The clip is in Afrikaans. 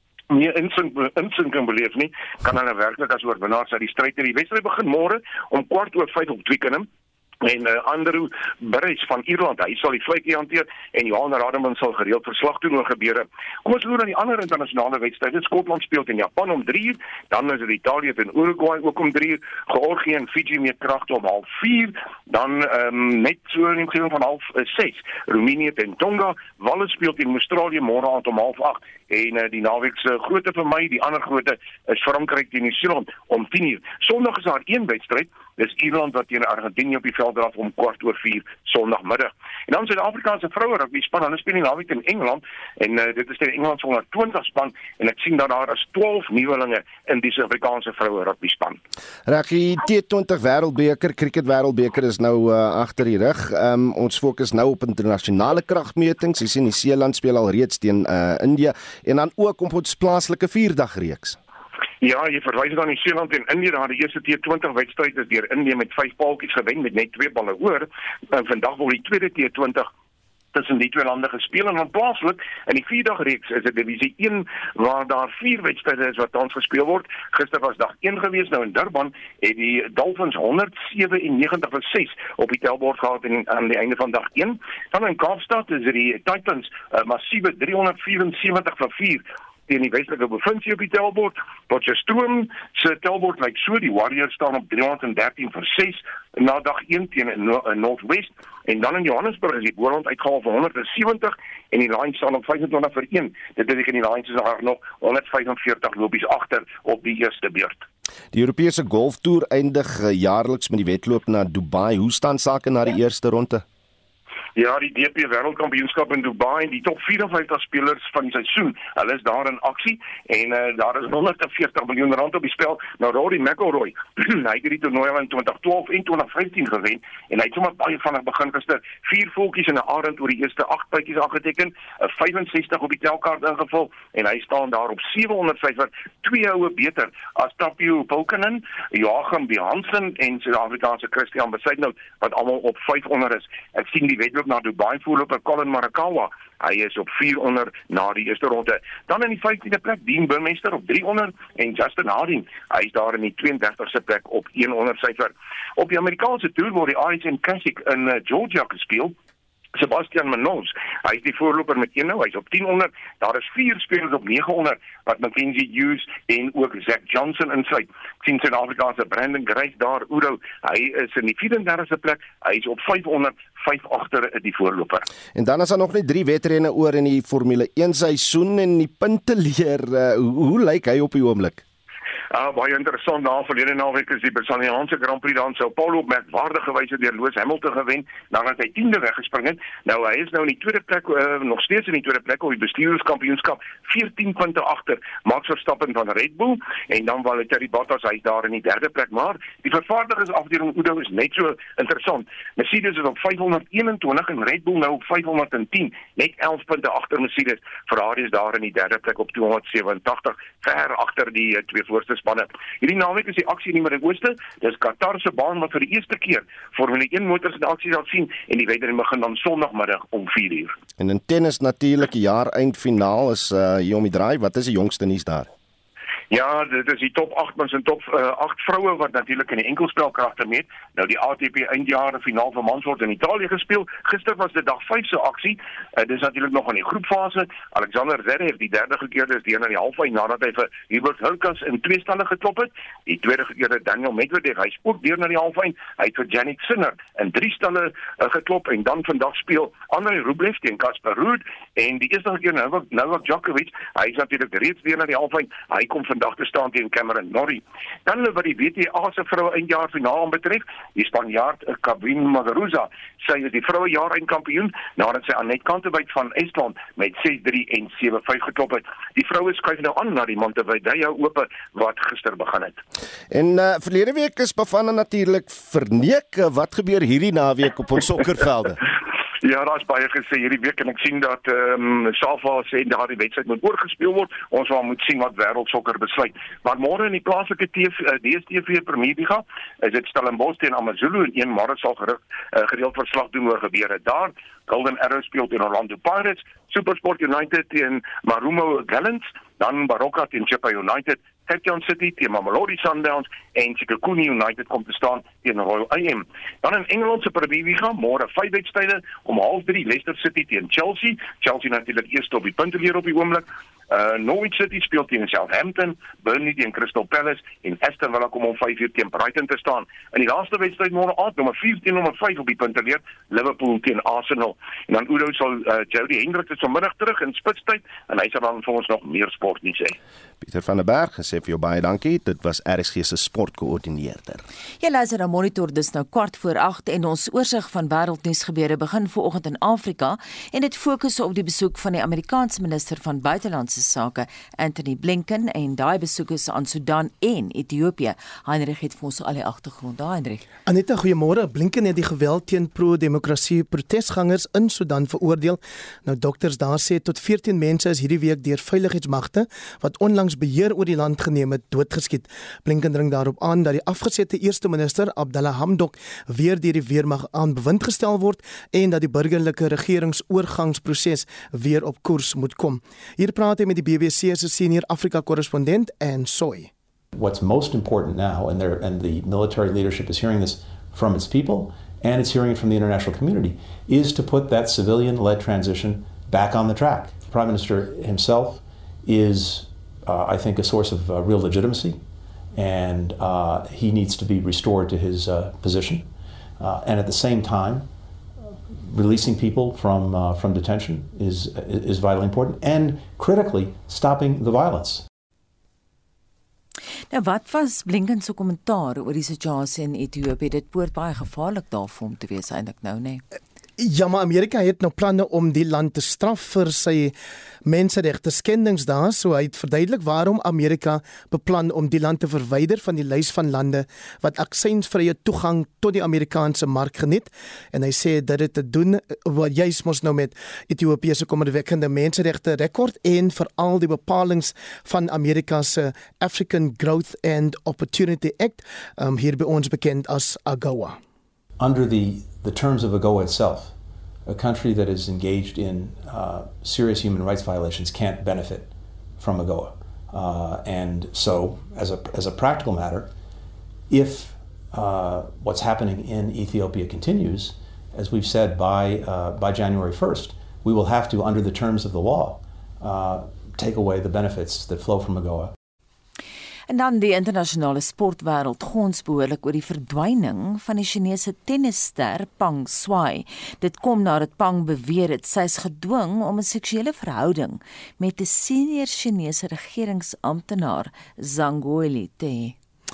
nie insink insink kan beleef nie kan hulle werklik as oorwinnaars uit die stryd in die wedstryd begin môre om kwart oor 5 op Twickenham en uh, Andrew Burris van Ierland hy sal die vletjie hanteer en Johan Rademan sal gereeld verslag doen oor gebeure. Kom ons loer na die ander internasionale wedstryde. Skotland speel teen Japan om 3 uur, dan is dit Italië teen Uruguay ook om 3 uur, Georgië en Fiji met kragte om 04:30, dan um, net so in die omgewing van 06:30, uh, Roemenië teen Tonga, Wales speel teen Australië môre aand om 08:30 en uh, die naweek se grootte vir my, die ander grootte is Frankryk teen Nieu-Seeland om 10:00. Sondag is daar een wedstryd Dis Ierland wat teen Argentinië op die veld draf om kwart oor 4 Sondagmiddag. En dan Suid-Afrika se vroue rugby span, hulle speel in naweek in Engeland en uh, dit is teen Engeland se 120 span en ek sien dat daar is 12 nuwelinge in die Suid-Afrikaanse vroue rugby span. Reggie T20 Wêreldbeker, Cricket Wêreldbeker is nou uh, agter die rug. Um, ons fokus nou op internasionale kragmetings. Jy sien die Seeland speel al reeds teen uh, India en dan ook op ons plaaslike vierdagreeks. Ja, jy verwys dan die Seeland en Indië daar die eerste T20 wedstryd is deur Indië met 5 paaltjies gewen met net 2 balle oor. En vandag word die tweede T20 tussen die twee lande gespeel en dan plaaslik in die vierdag reeks is dit divisie 1 waar daar vier wedstryde is wat tans gespeel word. Gister was dag 1 gewees nou in Durban het die Dolphins 197 vir 6 op die tellbord gehad en aan die einde van dag 1. Dan in Kaapstad is dit die Titans 'n uh, massiewe 374 vir 4 teen die Weselike provinsie op die tellbord. Potchefstroom se tellbord lyk so die Warriors staan op 313 vir 6 na dag 1 teen in Northwest en dan in Johannesburg is die Boland uitgehaal vir 170 en die Lions staan op 25 vir 1. Dit beteken die Lions is daar nog 145 lopies agter op die eerste beurt. Die Europese golftoer eindig eh, jaarliks met die wedloop na Dubai. Hoe staan sake na die eerste ronde? Ja, die DP Wêreldkampioenskap in Dubai die top 54 spelers van die seisoen, hulle is daar in aksie en uh, daar is 140 miljoen rand op die spel. Nou Rory McIlroy, hy het die toernooi in 2012 en 2015 gewen en hy het sommer baie vinnig begin gister. Vier voetjies en 'n arend oor die eerste 8 bytjies aangeteken, 'n 65 op die telkaart ingevul en hy staan daar op 705 wat twee houe beter as Tapio Pulkinen, Joachim Bihansen en Suid-Afrikaanse Christian Besaidnout wat almal op 500 is. Ek sien die wedloop na Dubai voorloper Colin Marakawa. Hy is op 400 na die eerste ronde. Dan in die 15de plek Dean Burmester op 300 en Justin Harding. Hy is daar in die 32ste plek op 100 syfer. Op die Amerikaanse toer word die RSM Classic in uh, Georgia gespeel. Sebastian Manos, hy is die voorloper met 1 nou, hy's op 1000. Daar is vier spelers op 900 wat Mackenzie Hughes en ook Zach Johnson insluit. sien Suid-Afrika se Brandon Grace daar, Udo, hy is in die 34ste plek, hy is op 500 vyf agter die voorloper. En dan is daar nog net 3 wedrenne oor in die Formule 1 seisoen en die punte leer, uh, hoe, hoe lyk hy op die oomblik? Uh baie interessant na verlede naweek is die Brasiliaanse Grand Prix dan São Paulo op merkwaardige wyse deur Lewis Hamilton gewen nadat hy 10de weggespring het. Nou hy is nou in die tweede plek uh, nog steeds in die tweede plek op die bestuurderskampioenskap 14 punte agter Max Verstappen van Red Bull en dan Valtteri Bottas hy daar in die derde plek maar die vervaardigers afdeling Udo is net so interessant. Mercedes is op 521 en Red Bull nou op 510 net 11 punte agter Mercedes. Ferrari is daar in die derde plek op 287 ver agter die uh, twee voorste spanne. Hierdie naweek is die aksie in die Midde-Ooste. Dis Qatar se baan wat vir die eerste keer Formule 1 motors in aksie sal sien en die wedren begin dan Sondagmiddag om 4uur. En in tennis natuurlik die jaar eindfinaal is uh, hier om die draai. Wat is die jongste nuus daar? Ja, dit is die top 8 mans en top uh, 8 vroue wat natuurlik in die enkelspel kragte meet. Nou die ATP eindjare finaal vir mans word in Italië gespeel. Gister was dit dag 5 se aksie. Uh, dis natuurlik nog in die groepfase. Alexander Zverev die derde gekeerde is deur na die halffinale nadat hy vir Hubert Hurkacz in twee stalle geklop het. Die tweede gekeerde Daniel Medvedev hy spook deur na die halffinale. Hy het vir Jannik Sinner in drie stalle uh, geklop en dan vandag speel Andrei Rublev teen Casper Ruud en die eerste gekeerde Novak, Novak Djokovic, hy is natuurlik reeds weer na die halffinale. Hy kom van vandag te staan teen Cameron Norrie. Dan wat die WTA se vroue eindjaar finaal betref, die Spanjaard Cabin Muguruza, sy is die vroue jaar eindkampioen nadat sy Anet Kanteweit van Estland met 6-3 en 7-5 geklop het. Die vroue skuif nou aan na die Montevideo Ope wat gister begin het. En uh, verlede week is Bafana natuurlik verneek. Wat gebeur hierdie naweek op ons sokkervelde? Ja, daar's baie gesê hierdie week en ek sien dat ehm um, Safa sê daardie wedstryd moet oorgespeel word. Ons wil moet sien wat wêreldsokker besluit. Maar môre in die plaaslike TV uh, DStv Premier Liga is dit Stellenbosch teen AmaZulu en een môre sal gerig uh, gereeld verslag doen oor gebeure daar. Golden Arrows speel teen Orlando Pirates, SuperSport United teen Marumo Gallants, dan Baroka teen Chippa United Cape Town City teen Mamelodi Sundowns en Sekhukhune United kom te staan teen Royal AM. Dan in Engeland se Premier League môre vyf wedstryde om 0:30 Leicester City teen Chelsea. Chelsea natuurlik eerste op die punteleer op die oomblik. Uh Norwich City speel teen Southampton, Burnley teen Crystal Palace en Aston Villa kom om 5:00 teen Brighton te staan. In die laaste wedstryd môre aand, nommer 4 teen nommer 5 op die punteleer, Liverpool teen Arsenal. En dan Udo sal uh, Jody Hendricks vanmiddag terug in spitstyd en hy sal dan vir ons nog meer sport nie sê. Pieter van der Berg gesê vir jou baie dankie. Dit was RSG se sportkoördineerder. Jy luister na Monitor dis nou kwart voor 8 en ons oorsig van wêreldnuus gebeure begin vanoggend in Afrika en dit fokus op die besoek van die Amerikaanse minister van buitelandse sake Anthony Blinken en daai besoek is aan Sudan en Ethiopië. Heinrich het vir ons al die agtergrond daar Heinrich. Aneta goeiemôre. Blinken het die geweld teen pro-demokrasie protesgangers in Sudan veroordeel. Nou dokters daar sê tot 14 mense is hierdie week deur veiligheidsmagte wat onlangs onlangs beheer oor die land geneem het, doodgeskiet. Blinken dring daarop aan dat die afgesette eerste minister, Abdallah Hamdok, weer deur die weermag aan bewind gestel word en dat die burgerlike regeringsoorgangsproses weer op koers moet kom. Hier praat hy met die BBC se senior Afrika korrespondent en Soy. What's most important now and there and the military leadership is hearing this from its people and it's hearing it from the international community is to put that civilian led transition back on the track. The Prime Minister himself is uh, I think, a source of uh, real legitimacy, and uh, he needs to be restored to his uh, position. Uh, and at the same time, releasing people from uh, from detention is is vitally important, and critically, stopping the violence. Nou wat was Blinken se kommentaar oor die situasie in Ethiopië? Dit poort baie gevaarlik daarvoor om te wees eintlik nou, nê? Nee. Ja, maar Amerika het nou planne om die land te straf vir sy menseregte skendings daar, so hy het verduidelik waarom Amerika beplan om die land te verwyder van die lys van lande wat aksiesvrye toegang tot die Amerikaanse mark geniet en hy sê dat dit te doen wat juis mos nou met Ethiopië se kommerwekkende menseregte rekord en veral die bepalinge van Amerika se African Growth and Opportunity Act, um, hier by ons bekend as AGOA. Under the the terms of AGOA itself, a country that is engaged in uh, serious human rights violations can't benefit from AGOA. Uh, and so, as a, as a practical matter, if uh, what's happening in Ethiopia continues, as we've said, by, uh, by January 1st, we will have to, under the terms of the law, uh, take away the benefits that flow from AGOA. En dan die internasionale sportwêreld gons behoorlik oor die verdwyning van die Chinese tennisster Pang Shuai. Dit kom nadat Pang beweer het sy is gedwing om 'n seksuele verhouding met 'n senior Chinese regeringsamptenaar, Zhang Guoli, te hê.